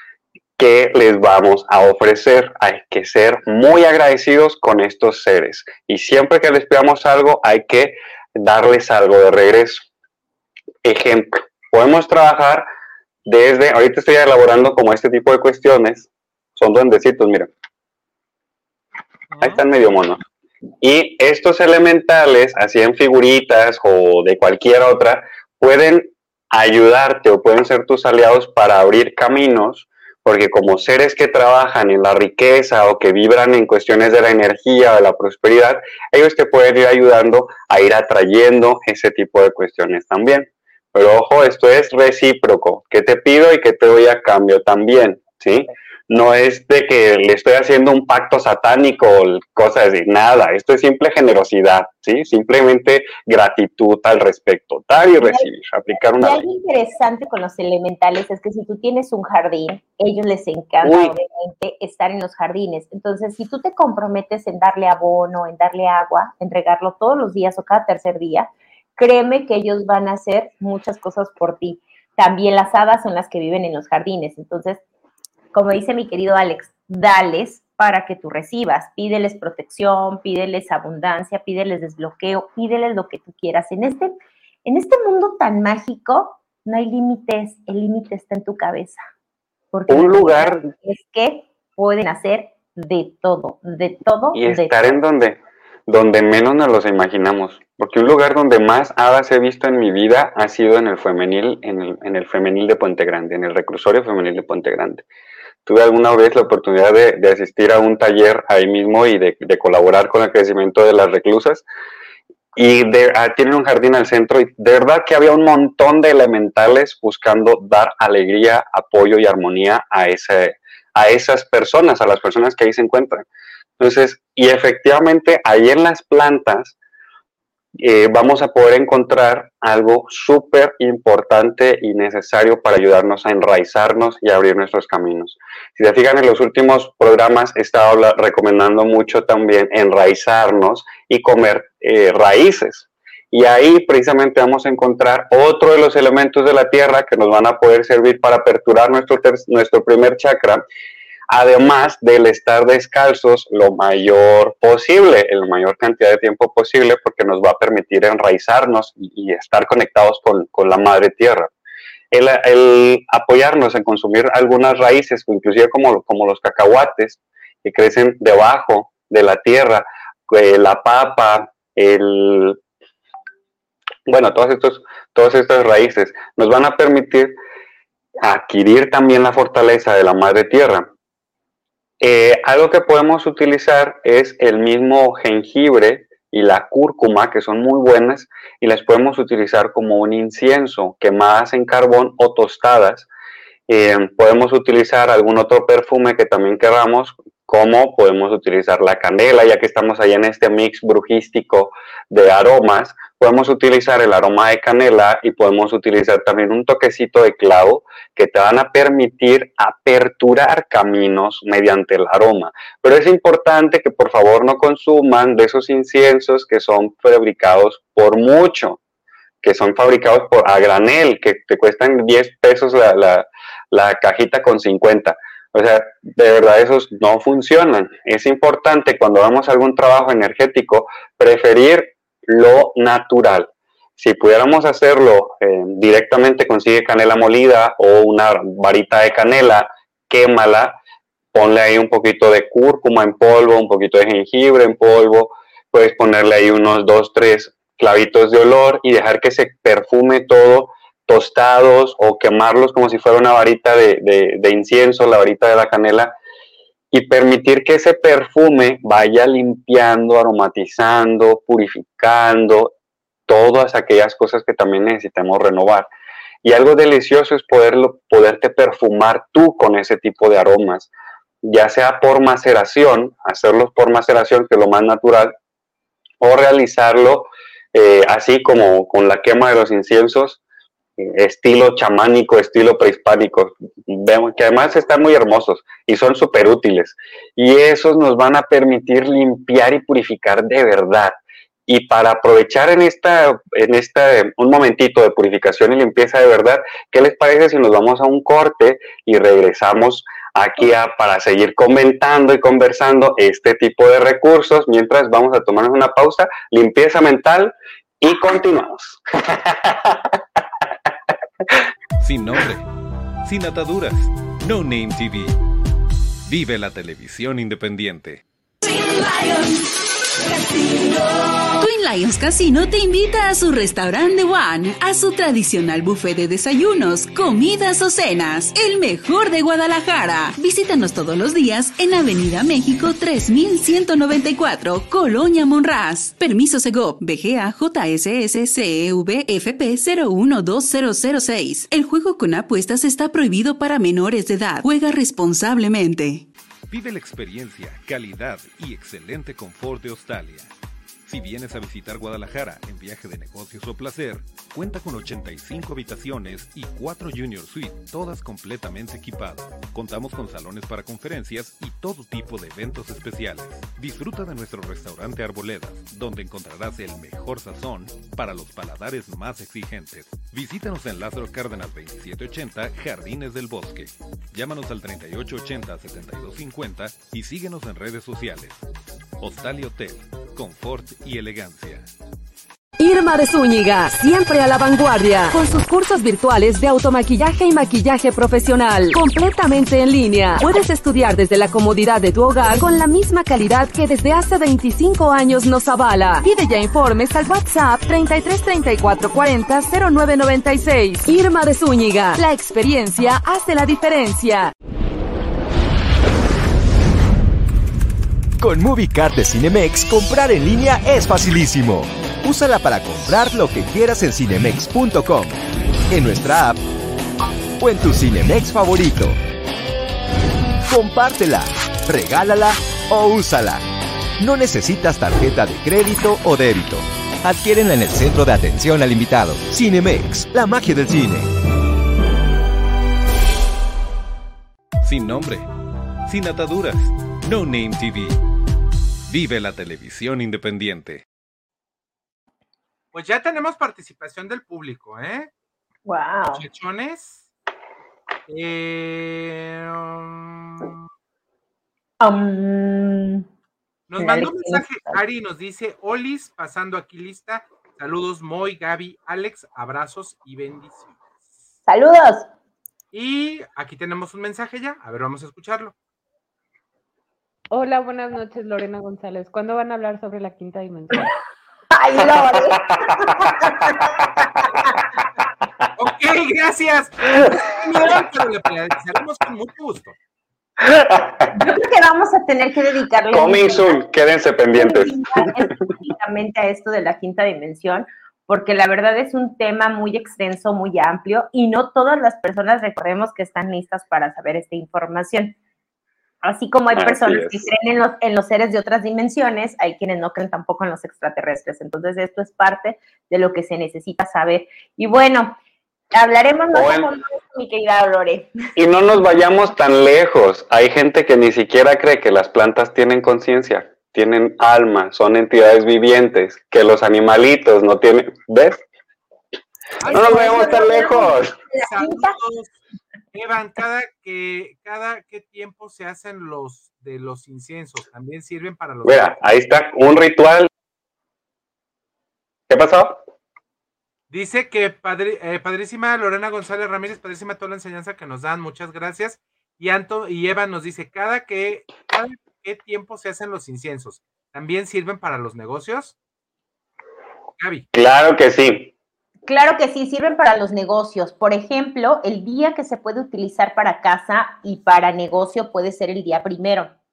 ¿qué les vamos a ofrecer? Hay que ser muy agradecidos con estos seres. Y siempre que les pidamos algo, hay que darles algo de regreso. Ejemplo, podemos trabajar desde, ahorita estoy elaborando como este tipo de cuestiones, son duendecitos, mira. Ahí están medio monos. Y estos elementales, así en figuritas o de cualquier otra, pueden ayudarte o pueden ser tus aliados para abrir caminos porque como seres que trabajan en la riqueza o que vibran en cuestiones de la energía o de la prosperidad, ellos te pueden ir ayudando a ir atrayendo ese tipo de cuestiones también. Pero ojo, esto es recíproco, que te pido y que te doy a cambio también, ¿sí? No es de que le estoy haciendo un pacto satánico o cosas así, nada, esto es simple generosidad, ¿sí? Simplemente gratitud al respecto, dar y recibir, aplicar una... Y algo interesante con los elementales es que si tú tienes un jardín, ellos les encanta obviamente estar en los jardines, entonces si tú te comprometes en darle abono, en darle agua, en regarlo todos los días o cada tercer día, créeme que ellos van a hacer muchas cosas por ti. También las hadas son las que viven en los jardines, entonces como dice mi querido Alex, dales para que tú recibas. Pídeles protección, pídeles abundancia, pídeles desbloqueo, pídeles lo que tú quieras. En este, en este mundo tan mágico no hay límites, el límite está en tu cabeza. Porque un lugar es que pueden hacer de todo, de todo. Y estar en donde, donde menos nos los imaginamos. Porque un lugar donde más hadas he visto en mi vida ha sido en el femenil, en el, en el femenil de Puente Grande, en el reclusorio femenil de Puente Grande tuve alguna vez la oportunidad de, asistir a un taller ahí mismo y de, colaborar con el crecimiento de las reclusas. Y ah, tienen un jardín al centro y de verdad que había un montón de elementales buscando dar alegría, apoyo y armonía a, ese, a esas personas, a las personas que ahí se encuentran. Entonces, y efectivamente ahí en las plantas eh, vamos a poder encontrar algo súper importante y necesario para ayudarnos a enraizarnos y abrir nuestros caminos. Si se fijan en los últimos programas, he estado recomendando mucho también enraizarnos y comer eh, raíces. Y ahí precisamente vamos a encontrar otro de los elementos de la tierra que nos van a poder servir para aperturar nuestro, nuestro primer chakra además del estar descalzos lo mayor posible, la mayor cantidad de tiempo posible, porque nos va a permitir enraizarnos y, estar conectados con, la madre tierra. El, apoyarnos en consumir algunas raíces, inclusive como, como los cacahuates, que crecen debajo de la tierra, eh, la papa, el, bueno, todas, estos, todas estas raíces nos van a permitir adquirir también la fortaleza de la madre tierra eh, algo que podemos utilizar es el mismo jengibre y la cúrcuma, que son muy buenas, y las podemos utilizar como un incienso, quemadas en carbón o tostadas. Eh, podemos utilizar algún otro perfume que también queramos, como podemos utilizar la canela, ya que estamos ahí en este mix brujístico de aromas, podemos utilizar el aroma de canela y podemos utilizar también un toquecito de clavo que te van a permitir aperturar caminos mediante el aroma. Pero es importante que por favor no consuman de esos inciensos que son fabricados por mucho, que son fabricados por a granel, que te cuestan 10 pesos la, la cajita con 50. O sea, de verdad esos no funcionan. Es importante cuando hagamos algún trabajo energético preferir lo natural. Si pudiéramos hacerlo eh, directamente, consigue canela molida o una varita de canela, quémala, ponle ahí un poquito de cúrcuma en polvo, un poquito de jengibre en polvo, puedes ponerle ahí unos dos, tres clavitos de olor y dejar que se perfume todo tostados o quemarlos como si fuera una varita de, incienso, la varita de la canela, y permitir que ese perfume vaya limpiando, aromatizando, purificando todas aquellas cosas que también necesitamos renovar. Y algo delicioso es poderlo, poderte perfumar tú con ese tipo de aromas, ya sea por maceración, hacerlos por maceración, que es lo más natural, o realizarlo eh, así como con la quema de los inciensos, estilo chamánico, estilo prehispánico. Que además están muy hermosos y son súper útiles. Y esos nos van a permitir limpiar y purificar de verdad. Y para aprovechar en esta, en esta, un momentito de purificación y limpieza de verdad, ¿qué les parece si nos vamos a un corte y regresamos aquí para seguir comentando y conversando este tipo de recursos mientras vamos a tomarnos una pausa, limpieza mental y continuamos. Sin nombre, sin ataduras, No Name TV. Vive la televisión independiente. Lions Casino te invita a su restaurante One, a su tradicional buffet de desayunos, comidas o cenas, el mejor de Guadalajara. Visítanos todos los días en Avenida México 3194, Colonia Monraz. Permiso Segov, BGA JSS CEV FP 012006. El juego con apuestas está prohibido para menores de edad. Juega responsablemente. Vive la experiencia, calidad y excelente confort de Australia. Si vienes a visitar Guadalajara en viaje de negocios o placer, cuenta con 85 habitaciones y 4 Junior Suite, todas completamente equipadas. Contamos con salones para conferencias y todo tipo de eventos especiales. Disfruta de nuestro restaurante Arboledas, donde encontrarás el mejor sazón para los paladares más exigentes. Visítanos en Lázaro Cárdenas 2780, Jardines del Bosque. Llámanos al 3880-7250 y síguenos en redes sociales. Hostal y Hotel, confort y elegancia. Irma de Zúñiga, siempre a la vanguardia, con sus cursos virtuales de automaquillaje y maquillaje profesional, completamente en línea. Puedes estudiar desde la comodidad de tu hogar con la misma calidad que desde hace 25 años nos avala. Pide ya informes al WhatsApp 33 34 40 0996. Irma de Zúñiga, la experiencia hace la diferencia. Con MovieCard de Cinemex, comprar en línea es facilísimo. Úsala para comprar lo que quieras en cinemex.com, en nuestra app o en tu Cinemex favorito. Compártela, regálala o úsala. No necesitas tarjeta de crédito o débito. Adquiérenla en el centro de atención al invitado. Cinemex, la magia del cine. Sin nombre, sin ataduras, No Name TV. Vive la televisión independiente. Pues ya tenemos participación del público, ¿eh? Wow. Chechones. Eh, um, um, nos mandó un mensaje Ari y nos dice: Olis, pasando aquí lista. Saludos, Moy, Gaby, Alex, abrazos y bendiciones. Saludos. Y aquí tenemos un mensaje ya. A ver, vamos a escucharlo. Hola, buenas noches, Lorena González. ¿Cuándo van a hablar sobre la quinta dimensión? Ay, Lore. ok, gracias. Pero le con mucho gusto. Yo creo que vamos a tener que dedicarle. Coming soon, quédense pendientes. Específicamente a esto de la quinta dimensión, porque la verdad es un tema muy extenso, muy amplio, y no todas las personas recordemos que están listas para saber esta información. Así como hay personas que creen en los, en los, seres de otras dimensiones, hay quienes no creen tampoco en los extraterrestres. Entonces, esto es parte de lo que se necesita saber. Y bueno, hablaremos más bueno, mi querida Lore. Y no nos vayamos tan lejos. Hay gente que ni siquiera cree que las plantas tienen conciencia, tienen alma, son entidades vivientes, que los animalitos no tienen. ¿Ves? no nos vayamos tan lejos. Evan, cada que cada qué tiempo se hacen los de los inciensos, también sirven para los. Mira, ahí está un ritual. ¿Qué pasó? Dice que eh, padrísima Lorena González Ramírez, padrísima toda la enseñanza que nos dan, muchas gracias. Y Anto y Eva nos dice, cada que, cada qué tiempo se hacen los inciensos, ¿también sirven para los negocios? Gaby. Claro que sí. Claro que sí, sirven para los negocios. Por ejemplo, el día que se puede utilizar para casa y para negocio puede ser el día primero,